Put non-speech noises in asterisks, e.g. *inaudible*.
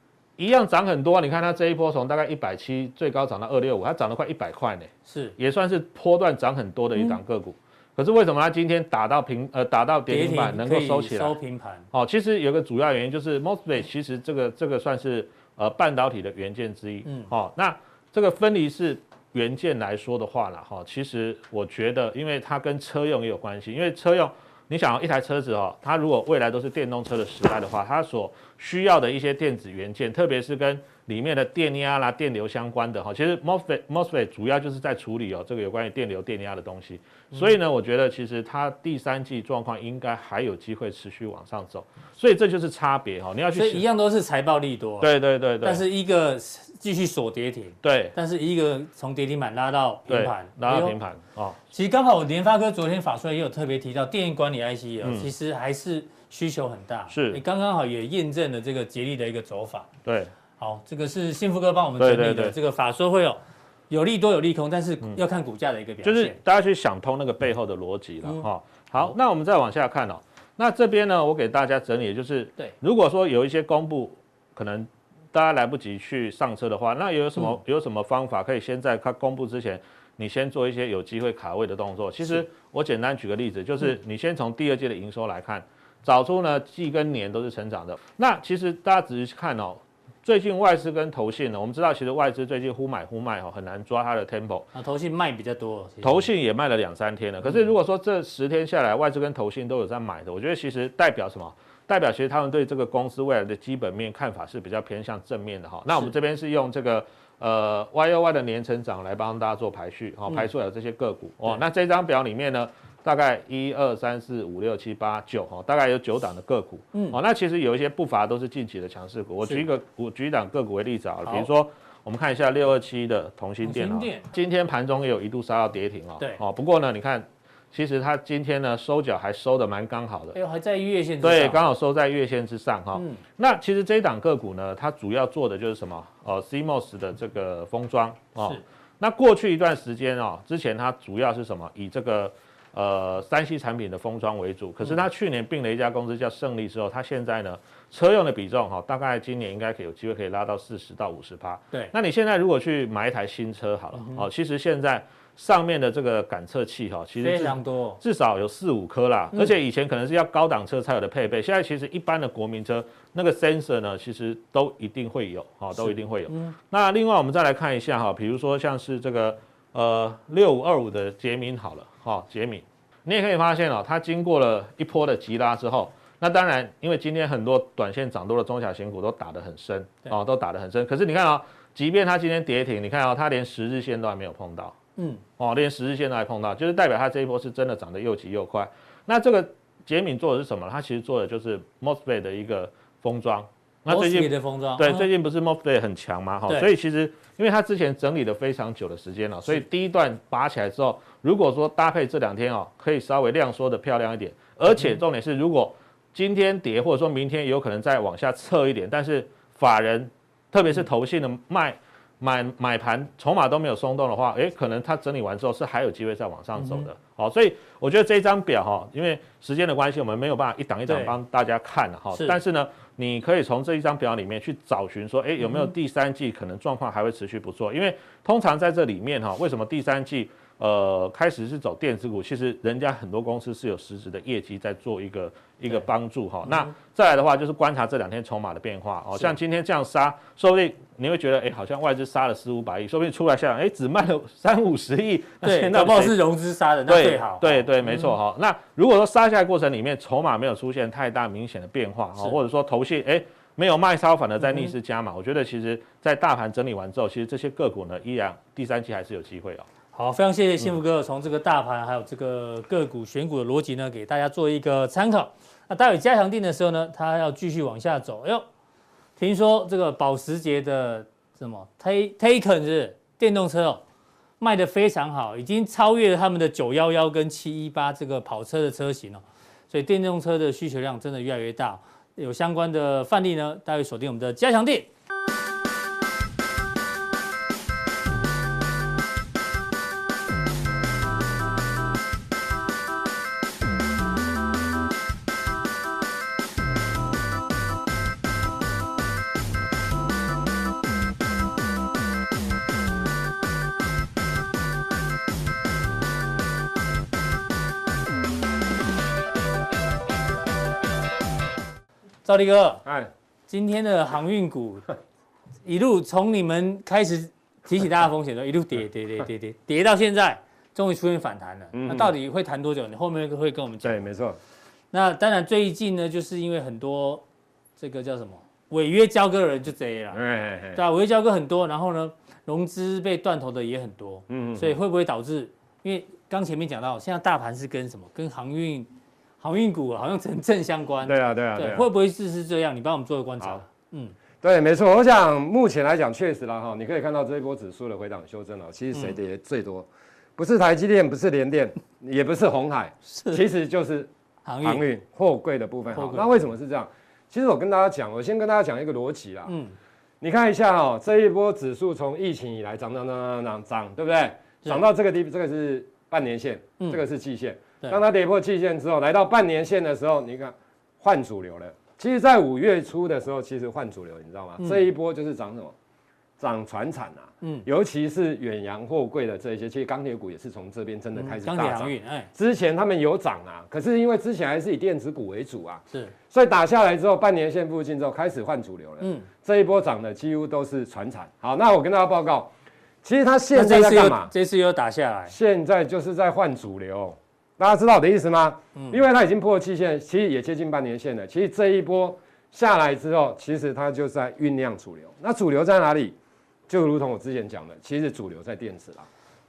一样涨很多啊？你看它这一波从大概一百七最高涨到二六五，它涨了快一百块呢，是也算是波段涨很多的一档个嗯股。可是为什么它今天打到平呃打到跌停板能够可以收起来收？平盘，哦，其实有个主要原因就是 MOSFET 其实这个这个算是呃半导体的元件之一。嗯嗯，哦，那这个分离式元件来说的话啦，哈、其实我觉得因为它跟车用也有关系，因为车用你想哦一台车子哦，它如果未来都是电动车的时代的话，它所需要的一些电子元件，特别是跟里面的电压啦、电流相关的哈，其实 MOSFET MOSFET 主要就是在处理哦这个有关于电流、电压的东西。嗯所以呢，我觉得其实它第三季状况应该还有机会持续往上走，所以这就是差别哈、你要去所以一想，样都是财报利多，对对对对，但是一个继续锁跌停，对但是一个从跌停板拉到平对盘，拉哎呦到平盘哦，其实刚好我联发科昨天法说也有特别提到，电源管理 IC 啊、嗯其实还是需求很大，是哎刚刚好也验证了这个捷力的一个走法。对好，这个是幸福哥帮我们整理对对的对这个法说会哦，有利多有利空，但是要看股价的一个表现。就是大家去想通那个背后的逻辑了哈、嗯好，那我们再往下看哦。那这边呢，我给大家整理，就是对，如果说有一些公布，可能嗯大家来不及去上车的话，那有什么、有什么方法可以先在它公布之前你先做一些有机会卡位的动作。其实我简单举个例子，嗯就是你先从第二季的营收来看，找出呢季跟年都是成长的。那其实大家仔细看哦，最近外资跟投信呢，我们知道其实外资最近忽买忽卖哦，很难抓它的 tempo。啊，投信卖比较多，其实嗯投信也卖了两三天了，可是如果说这十天下来，外资跟投信都有在买的，我觉得其实代表什么？代表其实他们对这个公司未来的基本面看法是比较偏向正面的哈。那我们这边是用这个呃 Y O Y 的年成长来帮大家做排序哈，排出来的这些个股、哦嗯对。那这张表里面呢，大概一二三四五六七八九哈，大概有九档的个股。嗯哦，那其实有一些不乏都是近期的强势股。我是举一个我举一档个股为例子好了，好比如说我们看一下六二七的同心店同啊心店，今天盘中也有一度杀到跌停哦。对哦，不过呢，你看，其实它今天呢收脚还收的蛮刚好的哎，呦还在月线之对，上刚好收在月线之上哈、哦嗯那其实这一档个股呢，它主要做的就是什么？呃，CMOS 的这个封装哦是。那过去一段时间哦，之前它主要是什么？以这个呃三 C 产品的封装为主。可是嗯它去年并了一家公司叫胜利之后，它现在呢车用的比重哈、大概今年应该可以有机会可以拉到四十到五十趴。对嗯那你现在如果去买一台新车好了、哦，其实现在上面的这个感测器哈、其实非是常多，哦至少有四五颗啦，而且以前可能是要高档车才有的配备，现在其实一般的国民车那个 sensor 呢，其实都一定会有，哈、都一定会有。那另外我们再来看一下哈、比如说像是这个呃六五二五的杰敏好了，哈、杰敏，你也可以发现哦，它经过了一波的急拉之后，那当然因为今天很多短线涨多的中小型股都打得很深，对哦，都打得很深。可是你看啊、即便它今天跌停，你看啊、它连十日线都还没有碰到。嗯，哦，连十日线都还碰到，就是代表它这一波是真的涨得又急又快。那这个杰敏做的是什么？它其实做的就是 MOSFET 的一个封装。那最近 Mosby 的封装，对，嗯最近不是 MOSFET 很强嘛，哈对，所以其实因为它之前整理了非常久的时间了，哦所以第一段拔起来之后，如果说搭配这两天哦，可以稍微量缩的漂亮一点，而且嗯重点是，如果今天跌或者说明天也有可能再往下测一点，但是法人特别是投信的卖。嗯买买盘筹码都没有松动的话，诶，可能它整理完之后是还有机会再往上走嗯的。好、所以我觉得这张表哈，因为时间的关系，我们没有办法一档一档对帮大家看了哈。是但是呢，你可以从这一张表里面去找寻说，哎，嗯有没有第三季可能状况还会持续不错？因为通常在这里面哈，为什么第三季呃开始是走电子股？其实人家很多公司是有实质的业绩在做一个一个帮助哈。那再来的话就是观察这两天筹码的变化哦，嗯是像今天这样杀，说不定你会觉得哎，好像外资杀了四五百亿，说不定出来下来哎只卖了三五十亿， *laughs* *laughs* 那对，现在搞不好谁是融资杀的，那对最好，嗯对对，没错哈、那如果说杀下来过程里面筹码没有出现太大明显的变化哈、是嗯或者说头信哎没有卖超，反而在逆势加码、我觉得其实在大盘整理完之后，其实这些个股呢依然第三季还是有机会哦。好，非常谢谢幸福哥从这个大盘还有这个个股选股的逻辑呢，给大家做一个参考。那待会加强定的时候呢，它要继续往下走。哎呦，听说这个保时捷的什么 Tay- Taycan 是不是电动车哦，卖得非常好，已经超越了他们的九幺幺跟七一八这个跑车的车型哦。所以电动车的需求量真的越来越大。有相关的范例呢，待会锁定我们的加强定。赵力哥，哎，今天的航运 *laughs* 股一路从你们开始提起大家风险的时候， *laughs* 一路跌跌跌跌跌 *laughs* 跌到现在，终于出现反弹了。嗯那到底会弹多久？你后面会跟我们讲。对，没错，那当然最近呢，就是因为很多这个叫什么违约交割的人就贼了，哎，嘿对啊，违约交割很多，然后呢，融资被断头的也很多，嗯所以会不会导致？因为刚前面讲到，现在大盘是跟什么？跟航运航运股好像成正相关。对啊，对啊，对啊会，不会是是这样？你帮我们做个观察好。嗯，对，没错。我想目前来讲，确实啦哈，你可以看到这一波指数的回档修正哦，其实谁跌最多？不是台积电，不是联电，也不是红海，是其实就是航航运。运货柜的部分。货好，柜那为什么是这样？其实我跟大家讲，我先跟大家讲一个逻辑啦。嗯，你看一下哦，这一波指数从疫情以来涨涨涨涨涨涨，对不对？是涨到这个地，这个是半年线，嗯这个是季线。对当它跌破季线之后，来到半年线的时候，你看换主流了。其实，在五月初的时候，其实换主流，你知道吗？嗯这一波就是涨什么？涨船产啊，嗯嗯，尤其是远洋货柜的这一些，其实钢铁股也是从这边真的开始大嗯钢铁涨。航运，哎，之前他们有涨啊，可是因为之前还是以电子股为主啊，是，所以打下来之后，半年线附近之后开始换主流了。嗯，这一波涨的几乎都是船产。好，那我跟大家报告，其实它现那在这在次干又嘛？这次又打下来，现在就是在换主流，大家知道我的意思吗？嗯因为它已经破季线，其实也接近半年线了。其实这一波下来之后，其实它就是在酝酿主流。那主流在哪里？就如同我之前讲的，其实主流在电子啦，